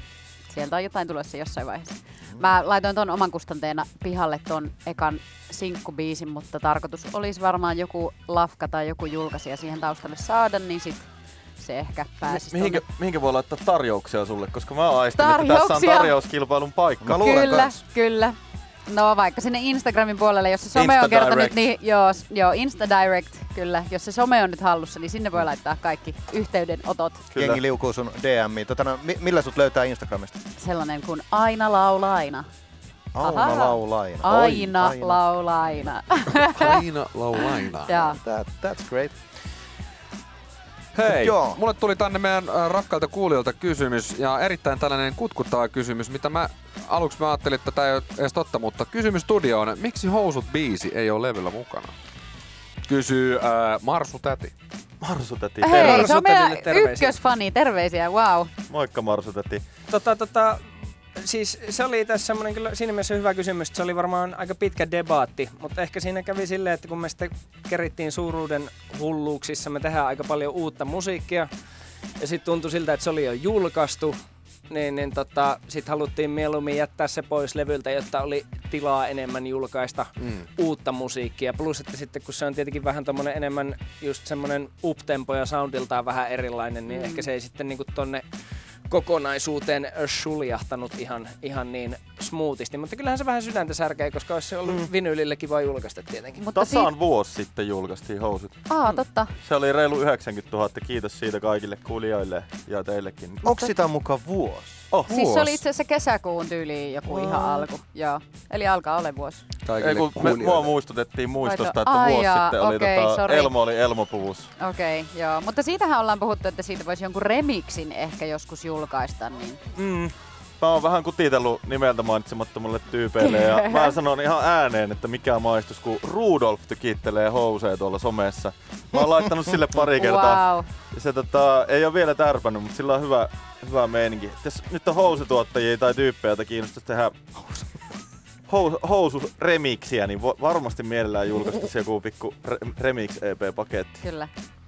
sieltä on jotain tulossa jossain vaiheessa. Mä laitoin ton oman kustanteena pihalle ton ekan sinkkubiisin, mutta tarkoitus olisi varmaan joku lafka tai joku julkaisija siihen taustalle saada, niin sit se ehkä pääsisi mihinkä, tonne. mihinkä voi laittaa tarjouksia sulle, koska mä aistin, että tässä on Tarjouksia? tarjouskilpailun paikka. Mä luulen Kyllä, kans. kyllä. No vaikka sinne Instagramin puolelle, jos se some Insta on kerta Direct. nyt, niin joo, s- joo, Insta Direct, kyllä. Jos se some on nyt hallussa, niin sinne voi laittaa kaikki yhteydenotot. Kyllä. Jengi liukuu sun DMiin. Tota, no, mi- millä sut löytää Instagramista? sellainen kuin aina laula aina. Auna Ahaa. Laulaina. Aina, Oi, laula aina. Aina laulaina. Joo. That, that's great. Hei, Joo. Joo. mulle tuli tänne meidän äh, rakkailta kuulijoilta kysymys ja erittäin tällainen kutkuttava kysymys, mitä mä aluksi mä ajattelin, että tämä ei ole edes totta, mutta kysymys studioon. Miksi housut biisi ei ole levyllä mukana? Kysyy äh, Marsu Täti. Marsutäti, Hei, terve. se on meidän Marsutelille terveisiä. ykkösfani, terveisiä, wow. Moikka No Marsutäti. Tota, tota, siis se oli tässä semmoinen kyllä siinä mielessä hyvä kysymys, että se oli varmaan aika pitkä debaatti, mutta ehkä siinä kävi silleen, että kun me sitten kerittiin suuruuden hulluuksissa, me tehdään aika paljon uutta musiikkia, ja sitten tuntui siltä, että se oli jo julkaistu, niin, niin tota, sitten haluttiin mieluummin jättää se pois levyltä, jotta oli tilaa enemmän julkaista mm. uutta musiikkia. Plus, että sitten kun se on tietenkin vähän tommonen enemmän just semmoinen uptempo ja soundiltaan vähän erilainen, niin mm. ehkä se ei sitten niinku tonne kokonaisuuteen suljahtanut ihan, ihan niin smoothisti. Mutta kyllähän se vähän sydäntä särkee, koska olisi se ollut mm. vinylille kiva julkaista tietenkin. Mutta Tasaan vuosi sitten julkaistiin housut. si- Aa, totta. Se oli reilu 90 000. Kiitos siitä kaikille kuulijoille ja teillekin. Onko sitä mukaan vuosi? Oh, Oh, Siis se oli itse asiassa kesäkuun tyyliin joku ihan alku. Joo. Eli alkaa ole vuosi. Ei, kun me, mua muistutettiin muistosta, että Ai vuosi jaa, sitten oli okei, tota, sori. Elmo oli Elmo-puvus. Okei, okay, joo. Mutta siitähän ollaan puhuttu, että siitä voisi jonkun remixin ehkä joskus julkaista. Niin. Mm. Mä oon vähän kutitellut nimeltä mainitsemattomalle tyypeille ja mä sanon ihan ääneen, että mikä maistus, kun Rudolf tykittelee housee tuolla somessa. Mä oon laittanut sille pari kertaa. Wow. Ja Se tota, ei ole vielä tärpännyt, mutta sillä on hyvä, hyvä meininki. Et Jos nyt on housutuottajia tai tyyppejä, joita kiinnostaisi tehdä hous, housuremiksiä, niin vo- varmasti mielellään julkaistaisi joku pikku re, remix-EP-paketti. Kyllä.